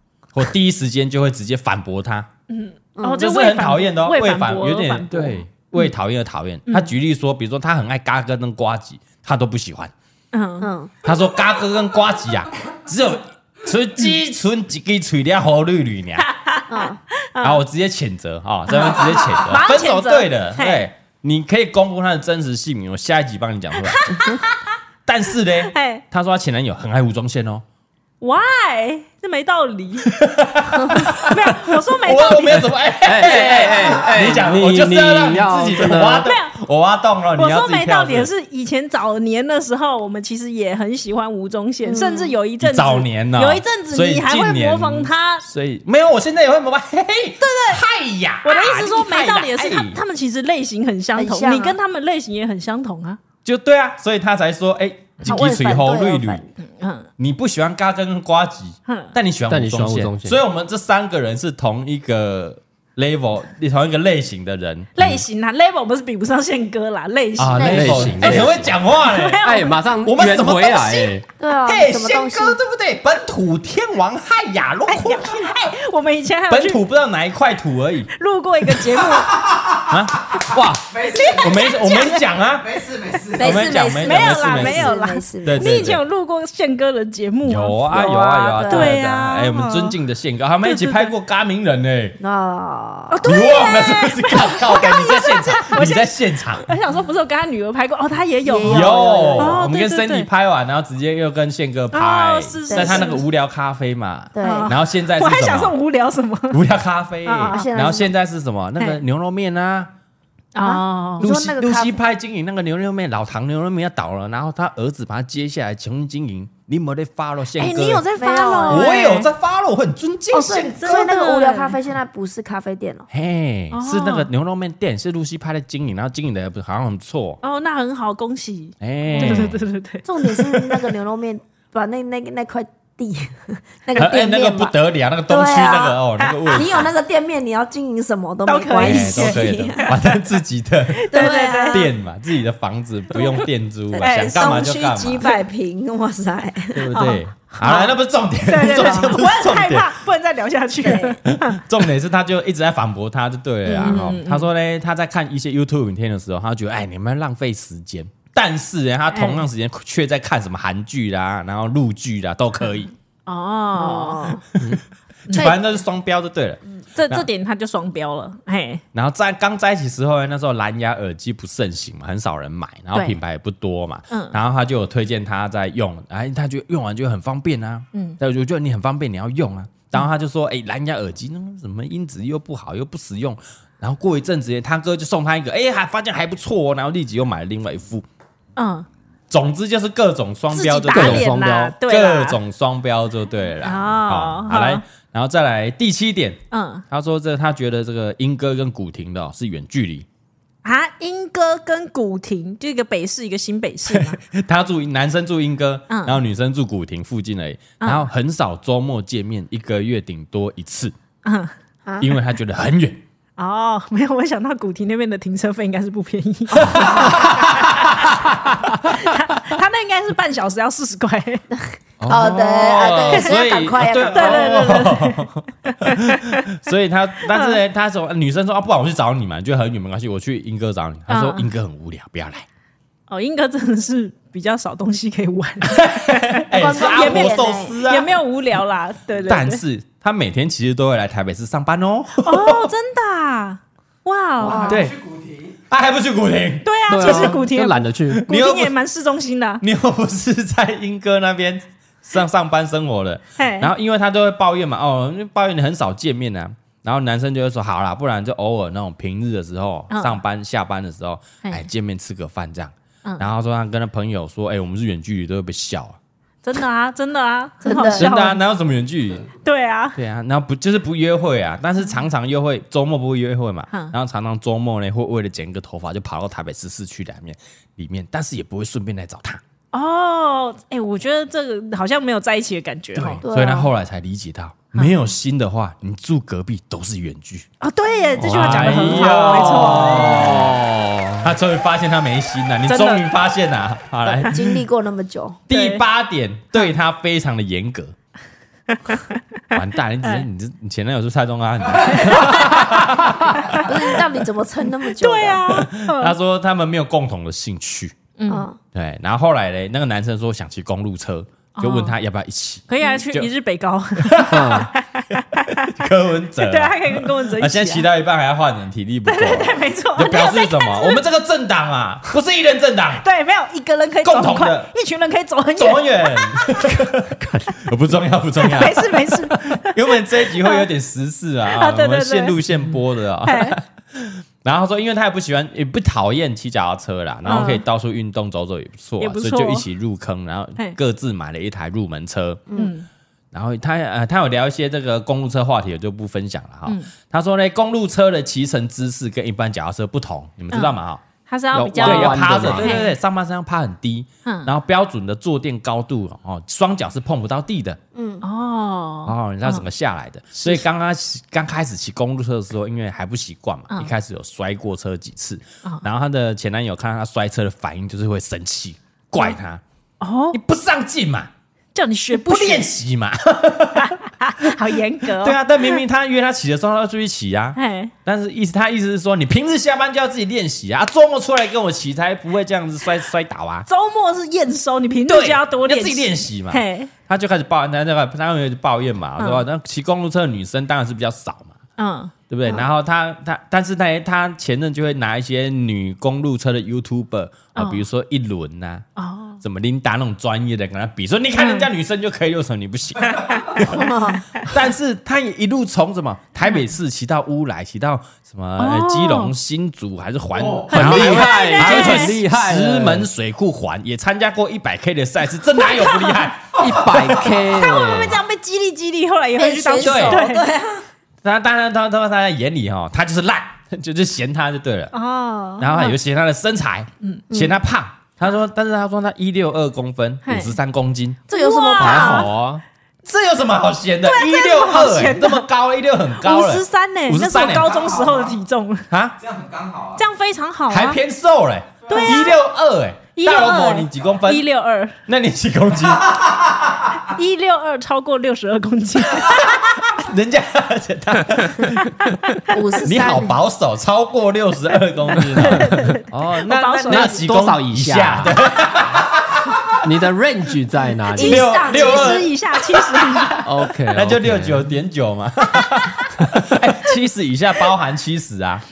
我第一时间就会直接反驳他，然后这就是为很反讨厌的哦，为反驳而有点反驳嗯对，为讨厌而讨厌。他举例说，比如说他很爱嘎哥跟瓜吉，他都不喜欢。嗯，嗯，他说嘎哥跟瓜吉 啊，只有存只存几个嘴俩红绿绿呢。啊然后我直接谴责啊，这边直接谴责，嗯马上分手谴责对的，嘿对，你可以公布他的真实姓名，我下一集帮你讲出 来。但是呢，哎他说他前男友很爱吴宗宪哦， ，Why？这没 道理。没有，我说没道我我理，没有什么哎哎哎哎哎你讲，你我就是要让你要你自己真的挖洞，我挖洞了，我你要说自己没跳道是理，是以前早年的时候，我们其实也很喜欢吴宗宪，甚至有一阵子早年呢有一阵子所以你还近会年模仿他。所以没有，我现在也会膜拜。嘿嘿，对对，嗨呀！我的意思是说，啊没道理的是，你他害呀哎他们其实类型很相很同，像啊你跟他们类型也很相同啊。就对啊，所以他才说，哎，几为滴水反后对绿而绿，反嗯，你不喜欢嘎跟瓜吉哼，但你喜欢但吴你喜欢吴宗宗宪，宪所以我们这三个人是同一个 level，同一个类型的人类型啊，level 不是比不上宪哥啦，类型。啊，类 level 型哎，类很型会讲话 嘞。哎，马上我们什圆么回东来西哎，对啊，嘿，什么东宪西？哥对不对？本土天王嗨呀，落空我们以前还有本去土不知道哪一块土而已。啊录过一个节目，哇，没事，我没我没讲啊，没事，没事。没我事们讲没没事讲没有啦事没有啦没事 没对事，对你以前有录过宪哥的节目啊有啊有啊有啊有啊，对啊对啊哎，我们尊敬的宪哥，他们一起拍过《嘎鸣人》呢。那哦你忘了是不是？靠靠的，你在现场，你在现场。我想说，不是我跟他女儿拍过哦，他也有有有，有我们跟对对 Cindy 对拍完，然后直接又跟宪哥拍哦是，是在他那个是无聊咖啡嘛。对，啊然后现在是我还想什说么？无聊什么无聊咖啡。啊啊啊然后现在是什么？那个嘿牛肉面啊，哦你露说西那个露咖西派经营那个牛肉面，老唐牛肉面要倒了，然后他儿子把他接下来重新经营。你有 没有在发了宪哥？你有在没哎有 follow？我欸有在发了，我很尊敬哦，所以宪所哥以。那个无聊咖啡现在不是咖啡店哦了，嘿，是那个哦牛肉面店，是露西派的经营，然后经营的也不好像很不错。哦，那很好，恭喜！哎，对对嗯对对对，重点是那个牛肉面把那那那块地 那呃个哎，店那个面不嘛，得了，那个东区对啊那个哦，那个位置你有那个店面，你要经营什么都都没可以关哎系都，可以的，反正自己的 对对啊。店嘛，自己的房子不用店租嘛，哎想干嘛就东干区哦几嘛，百平，哇塞！对不对？好了，那不是重点，重对对点不对，我是很重害点，怕，不能再聊下去了。重点是他就一直在反驳他，就对了啊。哈他说呢，他在看一些 YouTube 影片的时候，他觉得哎，你们浪费时间。但是呢，他同样时间却在看什么韩剧啦，然后陆剧啦都可以，哦，哦，对反正都是双标就对了。这这点他就双标了，嘿，然后在刚在一起时候呢，那时候蓝牙耳机不盛行嘛，很少人买，然后对品牌也不多嘛，嗯然后他就有推荐他在用，哎，他就用完就很方便啊，嗯，但我就觉得你很方便，你要用啊，然后他就说，哎，蓝牙耳机那个什么音质又不好，又不实用，然后过一阵子，他哥就送他一个，哎，还发现还不错哦，然后立即又买了另外一副，嗯，总之就是各种双自标己就打对了，脸啦，对各啦，种双标就对了，哦好，好来好，然后再来第七点，嗯他说这他觉得这个英哥跟古婷的哦是远距离。啊，英哥跟古婷，就一个北市，一个新北市嘛，他住男生住莺歌，嗯然后女生住古亭附近而已，然后很少周末见面，一个月顶多一次，嗯，因为他觉得很远。哦，没有，我想到古亭那边的停车费应该是不 便宜，他他那应该是半小时要四十块，哦对啊对所以要赶快啊对要对对 对，所以他但是呢，他说女生说啊，不然我去找你嘛，你觉得很远没关系，我去莺歌找你。他说嗯莺歌很无聊，不要来。哦，英哥真的是比较少东西可以玩，哎，观光是阿也没婆有寿司啊，哎也没有无聊啦，对对对，但是他每天其实都会来台北市上班哦， 哦，真的、啊，哇哦，对，去古亭，他还不去古亭。 对啊，对啊其实古亭就懒得去，古你又亭不也蛮市中心的啊、你又不是在英哥那边上上班生活的，嘿然后因为他都会抱怨嘛，哦，因为抱怨你很少见面啊。然后男生就会说好啦，不然就偶尔那种平日的时候，嗯上班下班的时候，嘿嗯哎，见面吃个饭这样。然后说他跟他朋友说，哎，我们是远距离，都会被笑啊，真的啊，真的啊，真的很好 笑真的啊，哪有什么远距离？对啊，对啊，然后不就是不约会啊，但是常常约会，周末不会约会嘛，嗯然后常常周末呢会为了剪个头发就跑到台北市市区里面里面，但是也不会顺便来找他，哦，哎、我觉得这个好像没有在一起的感觉哦哈。对啊所以他后来才理解到，嗯没有心的话，你住隔壁都是远距。哦，对耶，这句话讲的很好，哎没呦错。他终于发现他没心了，你真的终于发现啊 了。好来，经历过那么久， 第八点，对他非常的严格。完蛋，你哎只是你这你前男友是蔡宗安。啊 不是你到底怎么撑那么久？对，啊，他说他们没有共同的兴趣，嗯，对。然后后来嘞，那个男生说想骑公路车，哦就问他要不要一起。 可以啊，去就一日北高，柯文哲， 对啊，哦还可以跟郭文哲一起啊，啊。现在骑到一半还要换人，体 力不够，对，哎没错， 就表示什么？我们这个政党啊，不是一人政 党，对，没有一个人可以走共很同快的，一群人可以走很走很啊 远。远。 看不重要，不重要。 没事没事，因为我们这一集会有点时事啊， 啊对我们对对现录现播的啊。 哎然后他说，因为他也不喜欢，也不讨厌骑脚踏车啦，然后可以到处运动走走也不错、啊，嗯也不所以错就一起入坑，然后嘿各自买了一台入门车。嗯，然后他呃，他有聊一些这个公路车话题，我就不分享了哈。嗯他说呢，公路车的骑乘姿势跟一般脚踏车不同，你们知道吗？哈、他是要啊比较对，要弯的趴着，嘛对对对，上半身要趴很低，嗯然后标准的坐垫高度哦，双脚是碰不到地的，哦，哦，你知道怎么下来的？所以刚刚起刚开始骑公路车的时候，因为还不习惯嘛，一开始有摔过车几次。然后她的前男友看到她摔车的反应，就是会生气，怪她哦你不上进嘛，叫你学不不练学，习嘛。好严格 哦。对啊，但明明他约她骑的时候，她要出去骑 啊。哎，但是意思他意思是说，你平日下班就要自己练习啊，周末出来跟我骑才不会这样子摔摔倒啊。周末是验收，你平日就对，要多练，自己练。习嘛。嘿，他就开始抱怨，他那个他就抱怨嘛，说那骑公路车的女生当然是比较少嘛。嗯，对不对？然后他他，但是他他前任就会拿一些女公路车的 YouTuber 啊，比如说一轮呐、哦，嗯什么琳达那种专业的跟他比，说你看人家女生就可以，为什么你不 行？但是他也一路从什么台北市骑到乌来，骑到什么、呃基隆、新竹还是环，然后很厉害还耶有很厉害耶石门水库环也参加过一百 K 的赛事，这哪有不厉害？一百 K，他会不会这样被激励激励，后来也会变去当哎选手对对啊， 那当然，他他他在眼里哦，他就是烂，就是嫌他就对了。哦，嗯然后还有嫌他的身材，嫌他胖。他说，但是他说他一六二公分，嘿哦五十三公斤，这有什么还爬？好啊。这有什么好嫌的？一六么好二欸嫌的这么高，一六很高五了十三呢， 53那是我欸高中时候的体重，啊，这样非常好还啊，偏瘦嘞。对啊一六二哎， 162大老婆你几公分一？六二，那你几公 斤？一六二超过六十二公斤， 人家五十三，你好保守，超过六十二公斤 了。哦，那保那守那几多少公以下？ 你的 range 在哪七十里六啊六七二十以下，七十以下， ？OK，那就六九点九 嘛。哎，七十以下包含七十啊。